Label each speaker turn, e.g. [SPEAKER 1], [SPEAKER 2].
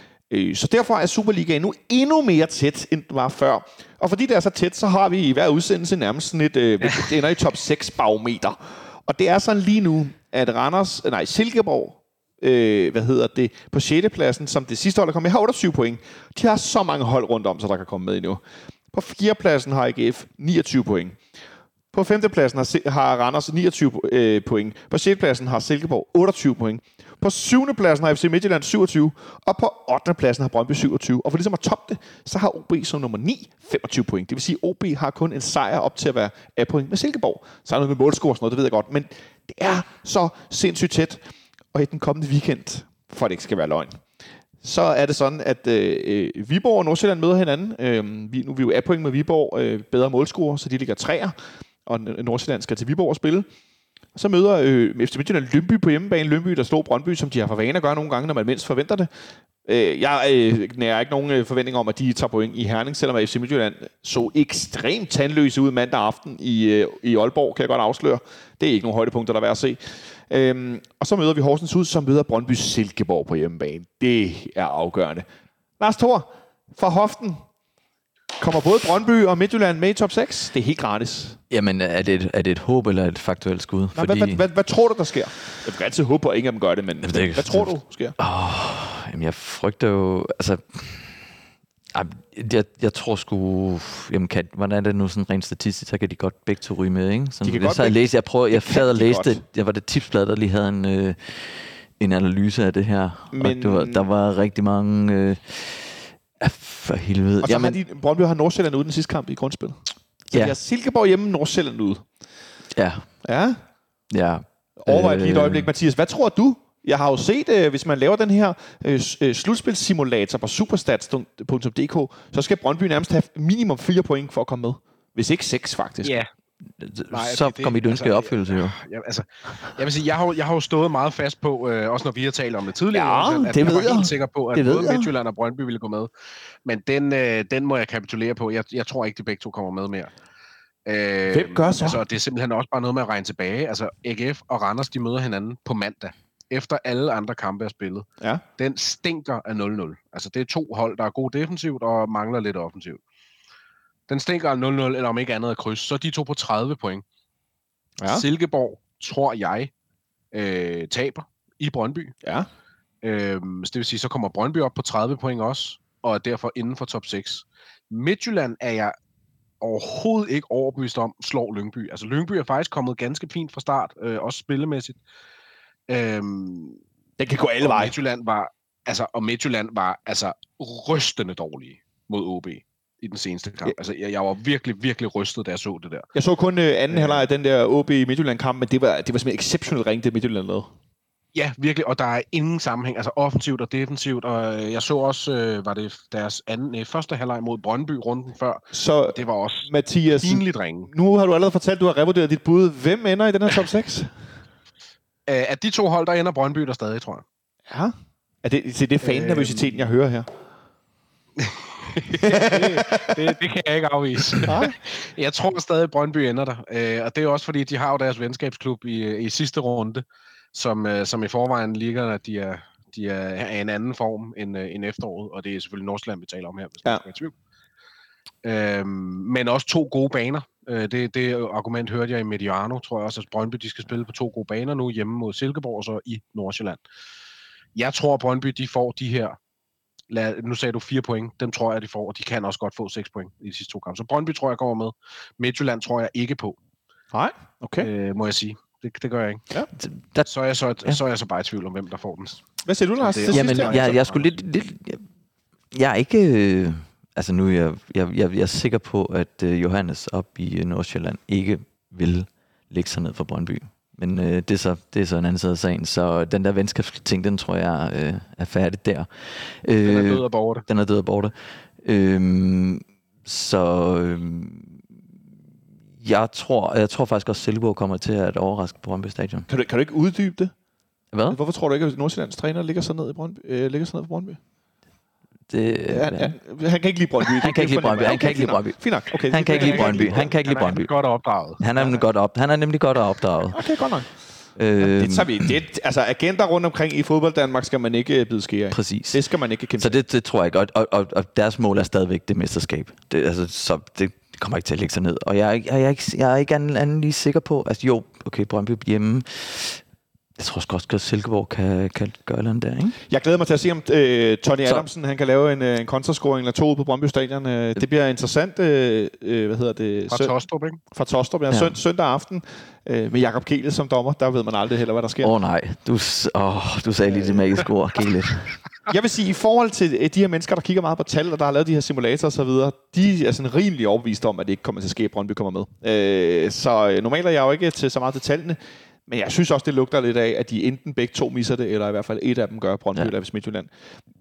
[SPEAKER 1] Øh, Så derfor er Superligaen nu endnu mere tæt, end den var før. Og fordi det er så tæt, så har vi i hver udsendelse nærmest sådan et, øh, det ender i top 6 barometer. Og det er sådan lige nu, at Randers, nej, Silkeborg, øh, hvad hedder det, på 6. pladsen, som det sidste hold der kom med, har 28 point. De har så mange hold rundt om, så der kan komme med endnu. På 4. pladsen har AGF 29 point. På 5. pladsen har, har Randers 29 øh, point. På 6. pladsen har Silkeborg 28 point. På 7. pladsen har FC Midtjylland 27. Og på 8. pladsen har Brøndby 27. Og for ligesom at toppe det, så har OB som nummer 9 25 point. Det vil sige, at OB har kun en sejr op til at være af point med Silkeborg. Så er noget med målscore og sådan noget, det ved jeg godt. Men det er så sindssygt tæt. Og i den kommende weekend, for at det ikke skal være løgn, så er det sådan, at øh, øh, Viborg og Nordsjælland møder hinanden. Øh, vi, nu er vi jo af point med Viborg, øh, bedre målscorer, så de ligger træer, og Nordsjælland skal til Viborg og spille. Så møder øh, FC Midtjylland Lønby på hjemmebane. Lønby, der slog Brøndby, som de har for vane at gøre nogle gange, når man mindst forventer det. Øh, jeg øh, nærer ikke nogen øh, forventning om, at de tager point i Herning, selvom FC Midtjylland så ekstremt tandløse ud mandag aften i, øh, i Aalborg, kan jeg godt afsløre. Det er ikke nogen højdepunkter, der er værd at se. Øhm, og så møder vi Horsens ud, som møder Brøndby Silkeborg på hjemmebane. Det er afgørende. Lars Thor, fra hoften, kommer både Brøndby og Midtjylland med i top 6. Det er helt gratis.
[SPEAKER 2] Jamen, er det, et, er det et håb eller et faktuelt skud?
[SPEAKER 1] Nå, Fordi... hvad, hvad, hvad, hvad tror du, der sker? Jeg vil altid håbe på, at ingen af dem gør det, men
[SPEAKER 2] Jamen, det
[SPEAKER 1] hvad tror du sker?
[SPEAKER 2] Jamen, jeg frygter jo... Altså, jeg, jeg tror sgu... Jamen, kan, hvordan er det nu sådan rent statistisk? Så kan de godt begge to ryge med, ikke? Sådan,
[SPEAKER 1] De kan
[SPEAKER 2] jeg
[SPEAKER 1] godt begge-
[SPEAKER 2] læste, jeg prøvede, jeg
[SPEAKER 1] kan
[SPEAKER 2] sad og læste,
[SPEAKER 1] godt.
[SPEAKER 2] jeg var det tipsblad, der lige havde en, øh, en analyse af det her. Men...
[SPEAKER 1] Men-
[SPEAKER 2] Og det var, der var rigtig mange... Øh, ah, for helvede.
[SPEAKER 1] Og så Jamen, har de, Brøndby har Nordsjælland ude den sidste kamp i grundspillet. Så
[SPEAKER 2] Ja.
[SPEAKER 1] de har Silkeborg hjemme, Nordsjælland ude.
[SPEAKER 2] ja,
[SPEAKER 1] Ja,
[SPEAKER 2] ja.
[SPEAKER 1] overvej lige et
[SPEAKER 2] Øh,
[SPEAKER 1] øjeblik, Mathias. Hvad tror du? Jeg har jo set, øh, hvis man laver den her øh, øh, slutspilssimulator på superstats.dk, så skal Brøndby nærmest have minimum 4 point for at komme med. Hvis ikke 6, faktisk.
[SPEAKER 3] Ja,
[SPEAKER 2] Så
[SPEAKER 3] det-
[SPEAKER 2] kom mit ønske i
[SPEAKER 3] altså,
[SPEAKER 2] opfyldelse, jo.
[SPEAKER 3] jeg, altså, jeg vil sige, jeg har, jeg har jo stået meget fast på, øh, også når vi har talt om det tidligere,
[SPEAKER 1] Ja,
[SPEAKER 3] også, at
[SPEAKER 1] det
[SPEAKER 3] jeg var
[SPEAKER 1] ved jeg.
[SPEAKER 3] helt sikker på, at
[SPEAKER 1] Det
[SPEAKER 3] både. Midtjylland og Brøndby ville gå med. Men den, øh, den må jeg kapitulere på. Jeg, jeg tror ikke, de begge to kommer med mere. Øh,
[SPEAKER 1] Hvem gør så?
[SPEAKER 3] Altså, det er simpelthen også bare noget med at regne tilbage. Altså, AGF og Randers, de møder hinanden på mandag, efter alle andre kampe er spillet.
[SPEAKER 1] Ja.
[SPEAKER 3] Den stinker af 0-0. Altså, det er to hold, der er gode defensivt og mangler lidt offensivt. Den stinker af 0-0, eller om ikke andet af kryds. Så er de to på 30 point.
[SPEAKER 1] Ja.
[SPEAKER 3] Silkeborg, tror jeg, øh, taber i Brøndby.
[SPEAKER 1] Ja.
[SPEAKER 3] Øhm, så det vil sige, så kommer Brøndby op på 30 point også, og er derfor inden for top 6. Midtjylland er jeg overhovedet ikke overbevist om, slår Lyngby. Altså Lyngby er faktisk kommet ganske fint fra start, øh, også spillemæssigt. Øhm,
[SPEAKER 1] Den kan gå alle veje.
[SPEAKER 3] Midtjylland var, altså, og Midtjylland var altså rystende dårlige mod OB i den seneste kamp. Altså, jeg, jeg var virkelig, virkelig rystet, da jeg så det der.
[SPEAKER 1] Jeg så kun øh, anden
[SPEAKER 3] Øh.
[SPEAKER 1] halvleg af den der OB Midtjylland-kamp, men det var, det var simpelthen exceptionelt ringe, det Midtjylland lavede.
[SPEAKER 3] Ja, virkelig, og der er ingen sammenhæng, altså offensivt og defensivt, og øh, jeg så også, øh, var det deres anden, øh, første halvleg mod Brøndby runden før,
[SPEAKER 1] Så
[SPEAKER 3] det var også
[SPEAKER 1] Mathias,
[SPEAKER 3] pinligt ringe.
[SPEAKER 1] nu har du allerede fortalt, at du har revurderet dit bud. Hvem ender i den her top 6?
[SPEAKER 3] Øh, at de to hold, der ender Brøndby der stadig, tror jeg.
[SPEAKER 1] Ja. Er det, det er fan-nervøsiteten, jeg hører her.
[SPEAKER 3] det, det kan jeg ikke afvise.
[SPEAKER 1] Nej.
[SPEAKER 3] jeg tror stadig, at Brøndby ender der. Øh, og det er også fordi, de har jo deres venskabsklub i, øh, i sidste runde, som, øh, som i forvejen ligger, at de er, de er af en anden form end, øh, end efteråret. Og det er selvfølgelig Nordsjælland, vi taler om her, hvis
[SPEAKER 1] Ja.
[SPEAKER 3] man skal være i tvivl. Øhm, men også to gode baner. Øh, det, det argument hørte jeg i Mediano, tror jeg også, at Brøndby de skal spille på to gode baner nu, hjemme mod Silkeborg og så i Nordsjælland. Jeg tror, at Brøndby de får de her lad, nu sagde du fire point, dem tror jeg, de får, og de kan også godt få seks point i de sidste to kampe. Så Brøndby tror jeg kommer med. Midtjylland tror jeg ikke på,
[SPEAKER 1] Nej, okay.
[SPEAKER 3] øh, må jeg sige. Det, det gør jeg ikke.
[SPEAKER 2] Der,
[SPEAKER 3] Så er, jeg så,
[SPEAKER 2] Ja.
[SPEAKER 3] ja. så er jeg så bare i tvivl om, hvem der får den.
[SPEAKER 1] Hvad siger du, Lars?
[SPEAKER 3] det-
[SPEAKER 2] Jamen,
[SPEAKER 1] her?
[SPEAKER 2] jeg, jeg skulle lidt, lidt jeg, jeg er ikke... Øh, altså nu er jeg, jeg, jeg, jeg er sikker på, at øh, Johannes op i øh, Nordsjælland ikke vil lægge sig ned for Brøndby. Men øh, det, er så, det er så en anden side af sagen. Så den der venskabsting, den tror jeg øh, er færdig der. Øh,
[SPEAKER 3] Den er død og borte.
[SPEAKER 2] Den er død og borte. Øhm, så øhm, jeg tror, jeg tror faktisk også, at Silkeborg kommer til at overraske Brøndby Stadion.
[SPEAKER 1] Kan du, kan du ikke uddybe det?
[SPEAKER 2] Hvad?
[SPEAKER 1] Hvorfor tror du ikke, at Nordsjællands træner ligger så ned i Brøndby? Øh, ligger så ned for Brøndby?
[SPEAKER 2] Det,
[SPEAKER 1] han, han, han kan ikke lide Brøndby.
[SPEAKER 2] Han kan ikke lide Brøndby. Han kan ikke lide Brøndby.
[SPEAKER 1] Fint nok. Okay.
[SPEAKER 2] Han kan ikke lide Brøndby. Han kan ikke lide
[SPEAKER 3] Han er
[SPEAKER 2] Brøndby.
[SPEAKER 3] godt opdraget.
[SPEAKER 2] Han er nemlig godt op. Han er nemlig godt opdraget.
[SPEAKER 1] Okay, godt nok.
[SPEAKER 2] Øhm,
[SPEAKER 1] Det tager vi. Det, altså, agenter rundt omkring i fodbold Danmark skal man ikke øh, bide skære af.
[SPEAKER 2] Præcis.
[SPEAKER 1] Det skal man ikke kæmpe.
[SPEAKER 2] Så det, det tror jeg godt. Og, og, og deres mål er stadigvæk det mesterskab. Det, altså, så det kommer ikke til at lægge sig ned. Og jeg, er ikke- jeg, er ikke, jeg er ikke anden, anden lige sikker på, altså jo, okay, Brøndby hjemme. Jeg tror også, at Silkeborg kan, kan gøre noget der, ikke?
[SPEAKER 1] Jeg glæder mig til at se, om øh, Tony
[SPEAKER 2] Så-
[SPEAKER 1] Adamsen han kan lave en, øh, en kontrascoring eller to på Brøndby Stadion. Øh, det bliver interessant. Øh, øh, hvad hedder det?
[SPEAKER 3] Fra Tostrup, ikke?
[SPEAKER 1] fra Tostrup. Ja.
[SPEAKER 2] Ja.
[SPEAKER 1] Søn, søndag aften øh, med Jakob Kele som dommer. Der ved man aldrig heller, hvad der sker.
[SPEAKER 2] Åh oh, nej, du, åh, du sagde lige det magiske ord, Gillet.
[SPEAKER 1] Jeg vil sige, i forhold til de her mennesker, der kigger meget på tal, og der har lavet de her simulatorer og så videre, de er sådan rimelig overbevist om, at det ikke kommer til at ske, at Brøndby kommer med. Øh, så normalt er jeg jo ikke til så meget til tallene, men jeg synes også, det lugter lidt af, at de enten begge to misser det, eller i hvert fald et af dem gør Brøndby Ja. eller Midtjylland.